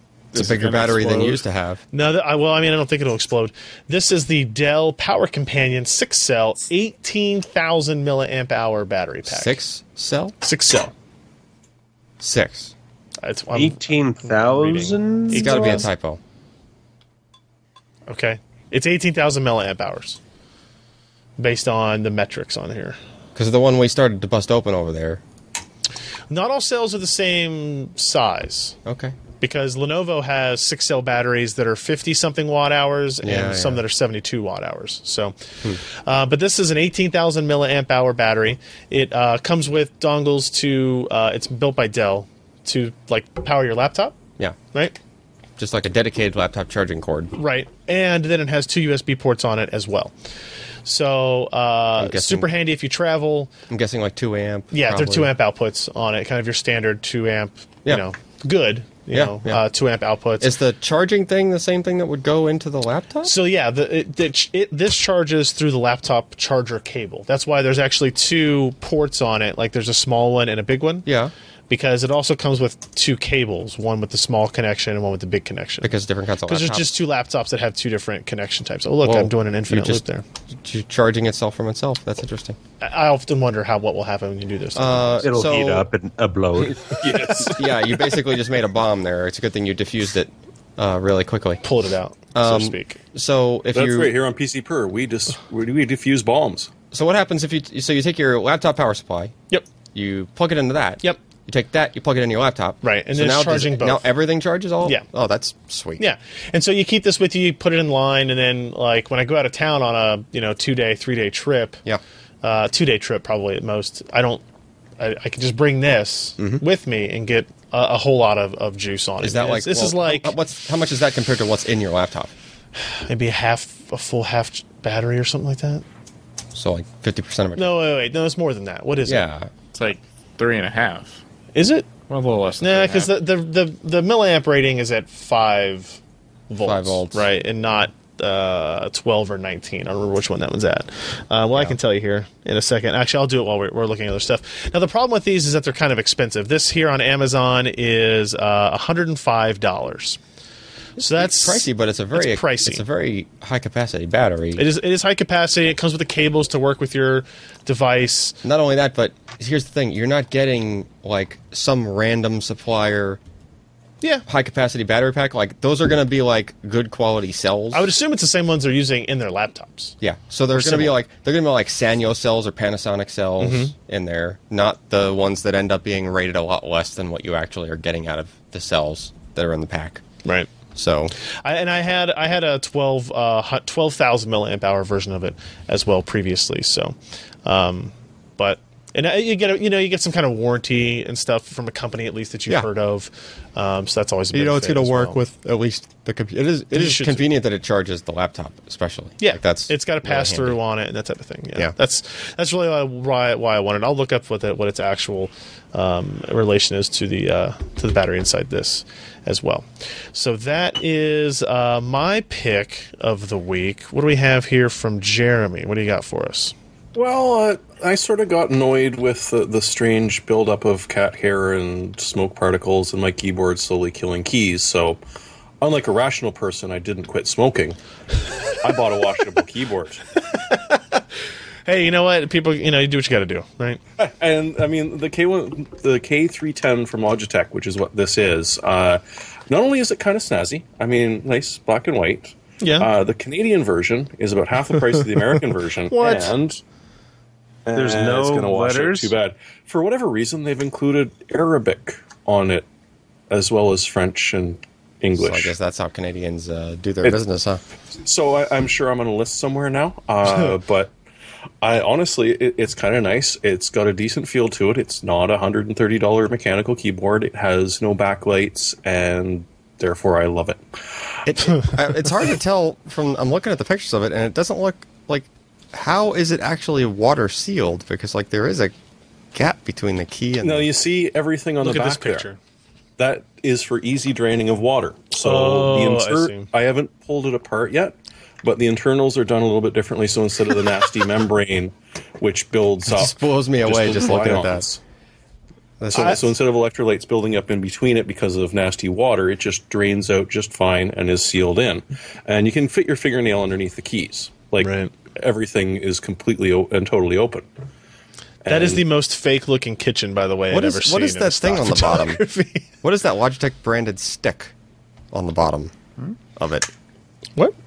it's a bigger battery than you used to have. No, th- I, well, I mean, I don't think it'll explode. This is the Dell Power Companion six cell, eighteen thousand milliamp hour battery pack. Six cell? six cell. Six. It's, um, I'm- Eighteen thousand. It's got to be a typo. okay. It's eighteen thousand milliamp hours, based on the metrics on here. Because the one we started to bust open over there. Not all cells are the same size. Okay. because Lenovo has six cell batteries that are 50 something watt hours and Yeah, some yeah. Hmm. that are 72 watt hours. So, uh, but this is an 18,000 milliamp hour battery. It uh, comes with dongles to, uh, it's built by Dell to like power your laptop, Yeah. right? Just like a dedicated laptop charging cord. Right. And then it has two USB ports on it as well. So, uh, guessing- super handy if you travel. I'm guessing like 2 amp. Yeah, probably. they're two amp outputs on it, kind of your standard two amp, Yeah. you know, good, you Yeah, know, yeah. Uh, two amp outputs. Is the charging thing the same thing that would go into the laptop? So yeah, the, it, it, it this charges through the laptop charger cable. That's why there's actually two ports on it. Like there's a small one and a big one. Yeah. Because it also comes with two cables, one with the small connection and one with the big connection. Because different kinds of Because there's laptops. just two laptops that have two different connection types. Oh look, Whoa. I'm doing an infinite You just- loop there. j- charging itself from itself. That's interesting. I I often wonder how what will happen when you do this. Uh, It'll so- heat up and upload. yes. yeah, you basically just made a bomb there. It's a good thing you diffused it uh, really quickly. Pulled it out, so um, to speak. So if That's you right. Here on PC Per, we just we, we diffuse bombs. so what happens if you so you take your laptop power supply, Yep. you plug it into that. Yep. You take that, you plug it into your laptop. Right, and so it's now does charging it- Now both. everything charges all. Yeah. Oh, that's sweet. Yeah, and so you keep this with you, you put it in line, and then like when I go out of town on a you know two day, three day trip, Yeah. uh, two day trip probably at most. I don't. I, I can just bring this with me and get a, a whole lot of, of juice on it. Is that It's- like this Mm-hmm. well, is like uh, how- what's how much is that compared to what's in your laptop? maybe a half a full half battery or something like that? So like fifty percent of it. No, wait, wait, no, it's more than that. What is Yeah. It's like three and a half. it? Is it? Well, a little less. Than Nah, three because and a half. the, the the the milliamp rating is at five volts, Five volts. right, and not uh, twelve or nineteen. I don't remember which one that one's at. Uh, well, I can tell you here in a second. Actually, I'll do it while we're, we're looking at other stuff. Now, the problem with these is that they're kind of expensive. This here on Amazon is uh, one hundred and five dollars. So that's pricey, but it's a very it's pricey. It's a very high capacity battery. It is it is high capacity. It comes with the cables to work with your device. Not only that, but here's the thing: you're not getting like some random supplier Yeah. high capacity battery pack. Like those are going to be like good quality cells. I would assume it's the same ones they're using in their laptops. yeah. So there's going to be similar. like they're going to be like Sanyo cells or Panasonic cells in there, not the ones that end up being rated a lot less than what you actually are getting out of the cells that are in the pack. Right. So I, and I had I had a 12 uh, hu- 12,000 milliamp hour version of it as well previously. So, um, but and uh, you get a, you know you get some kind of warranty and stuff from a company at least that you've Yeah. heard of. Um, so that's always a you know it's going to work with at least the computer. It is it is should- convenient that it charges the laptop, especially. yeah. Like, that's it's got a really pass handy. through on it and that type of thing. Yeah, Yeah. that's that's really why- why why I wanted. I'll look up what it, what its actual um, relation is to the uh, to the battery inside this as well. So that is uh, my pick of the week. What do we have here from Jeremy? What do you got for us? Well, uh, I sort of got annoyed with the, the strange buildup of cat hair and smoke particles and my keyboard slowly killing keys. So, unlike a rational person, I didn't quit smoking. I bought a washable keyboard. hey, you know what? People, you know, you do what you got to do, right? And I mean the K one, the K three ten from Logitech, which is what this is. Uh, not only is it kind of snazzy, I mean, nice black and white. Yeah. Uh, the Canadian version is about half the price of the American version. What? And There's Eh, no it's gonna wash out letters? Too bad. For whatever reason, they've included Arabic on it, as well as French and So I English. guess So, that's how Canadians uh, do their business, huh? I, I'm sure I'm on a list somewhere now. Uh, but I honestly, it, it's kind of nice. It's got a decent feel to it. It's not a hundred and thirty dollar mechanical keyboard. It has no backlights, and therefore I love it. It, I- it's hard to tell from I'm looking at the pictures of it, and it doesn't look like how is it actually water sealed? Because like there is a gap between the key and Now the, you see everything on Look the at back this picture. there. That is for easy draining of water. So Oh, the I see. insert, I, haven't pulled it apart yet, but the internals are done a little bit differently. So instead of the nasty membrane, which builds up, just blows me away the just looking at ions. That's So, so instead of electrolytes building up in between it because of nasty water, it just drains out just fine and is sealed in. And you can fit your fingernail underneath the keys. Like Right. everything is completely o- and totally open. That is And- the most fake looking kitchen, by the way, What I've is- ever seen. what is in that stock thing on the bottom? photography. what is that Logitech branded stick on the bottom of it? what?